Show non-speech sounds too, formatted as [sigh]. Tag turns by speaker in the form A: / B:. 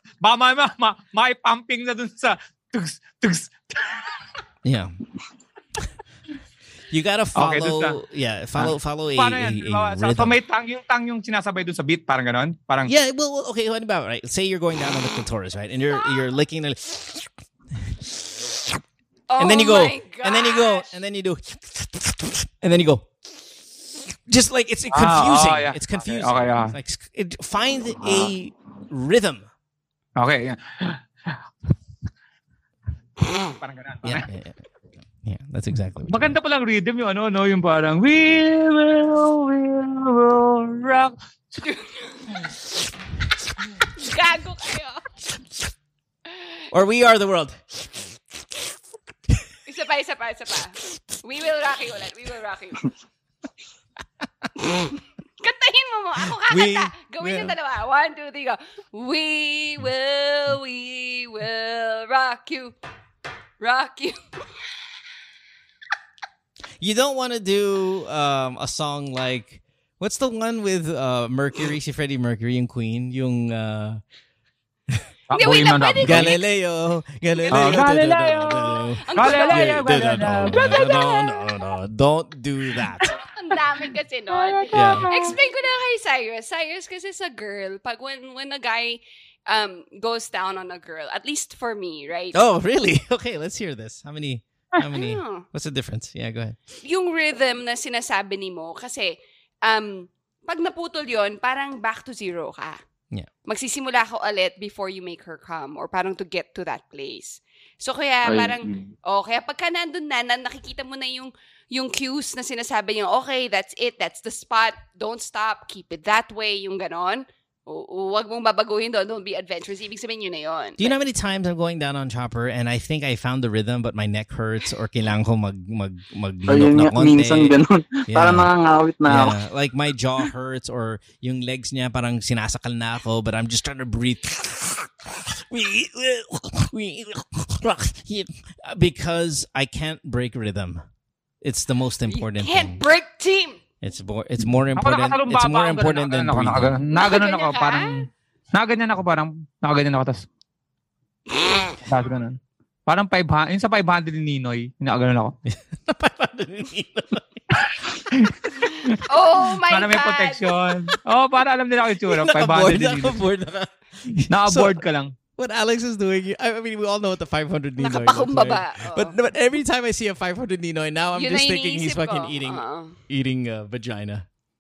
A: Baka mamaya ma, may pumping na doon sa... Tugs, tugs.
B: Yeah. you gotta follow.
A: Okay, Uh-huh. doon
B: yeah, follow follow a,
A: Paano
B: a-
A: yan?
B: a
A: Diba? Sa, so
B: rhythm.
A: may tang, yung tang yung sinasabay doon sa beat, parang ganon? Parang...
B: Yeah, well, well, okay. What about right? Say you're going down
A: [gasps]
B: on the clitoris, right? And you're you're licking the, and then you
A: Oh
B: go,
C: Oh
B: and then you go, and then you do, and then you go. Just like it's confusing.
A: Ah, oh, yeah. Uh-huh.
B: It's confusing.
A: Okay, okay, ah.
B: Like it, find a rhythm.
A: Okay. yeah. parang ganon.
B: Yeah, yeah, yeah. Yeah, that's exactly. What
A: Uh-huh. Maganda palang rhythm yung ano, no? Yung parang... We will, we will rock.
C: Gago kayo.
B: you- Or we are the world.
C: Isa pa, isa pa, isa pa. We will rock you ulit. We will
B: [laughs]
C: rock you. Kantahin mo mo. Ako kakanta.
B: We
C: Gawin yung
B: will.
C: dalawa. One, two, three, go. We will, we will rock you. Rock you.
B: You don't want to do um, a song like what's the one with uh, Mercury, si Freddie Mercury and Queen, yung uh, Ah,
C: Hindi, wait lang, pwede ko.
B: Galileo, Galileo,
A: Oh, Galileo.
C: Ang gulo.
A: Galileo.
B: Yeah, da- da- da- da- da- da- da- Don't do that.
C: Ang dami kasi nun.
B: Yeah.
C: Explain ko na kay Cyrus. Cyrus kasi sa girl, pag when, when a guy um, goes down on a girl, at least for me, right?
B: Oh, really? [laughs] Okay, let's hear this. How many? How many?
C: Ano?
B: What's the difference? Yeah, go ahead.
C: yung rhythm na sinasabi ni mo, kasi um, pag naputol yon parang back to zero ka.
B: Yeah.
C: Magsisimula ka ulit before you make her come or parang to get to that place. So kaya
D: Ay,
C: parang,
D: mm.
C: oh, kaya pagka nandun na, na nakikita mo na yung, yung cues na sinasabi niya, okay, that's it, that's the spot, don't stop, keep it that way, yung ganon. O, wag mong babaguhin doon, don't be adventurous. Ibig sabihin yun na yun.
B: Do you know how many times I'm going down on chopper and I think I found the rhythm but my neck hurts or kailangan ko mag mag mag
D: Ayun nga,
B: na
D: minsan ganun. [laughs] Parang nangangawit na ako.
B: Yeah, like my jaw hurts or yung legs niya parang sinasakal na ako but I'm just trying to breathe. We- we- because I can't break rhythm. It's the most important
C: you
B: thing.
C: can't break team! [laughs]
B: it's more it's more
A: Ako
B: important.
A: nakasalumba
B: It's
A: pa
B: more
A: ako,
B: important than
A: ganun ako,
B: breathing.
A: nakaganon- Nakaganon ako,
C: Nakaganyan ka?
A: parang... Nakaganyan ako, parang... Nakaganyan ako, tas... Tapos ganun. Parang 500, yung sa 500 ni Ninoy, nakaganon ako.
C: Oh my
A: para may
C: God!
A: protection. oh, para alam nila ako
B: [laughs]
A: yung tsura. 500
B: Nakaboard,
A: ni Ninoy.
B: [laughs] nakaboard, naka-
A: Naka-board ka lang.
B: What Alex is doing, I I mean, we all know what the 500 Ninoy looks like.
C: Nakapakumbaba. oo.
B: But, but every time I see a 500 Ninoy, now I'm
C: Yun
B: just
C: ang
B: thinking he's
C: iniisip
B: fucking
C: ko.
B: eating
C: Oo.
B: eating uh, vagina.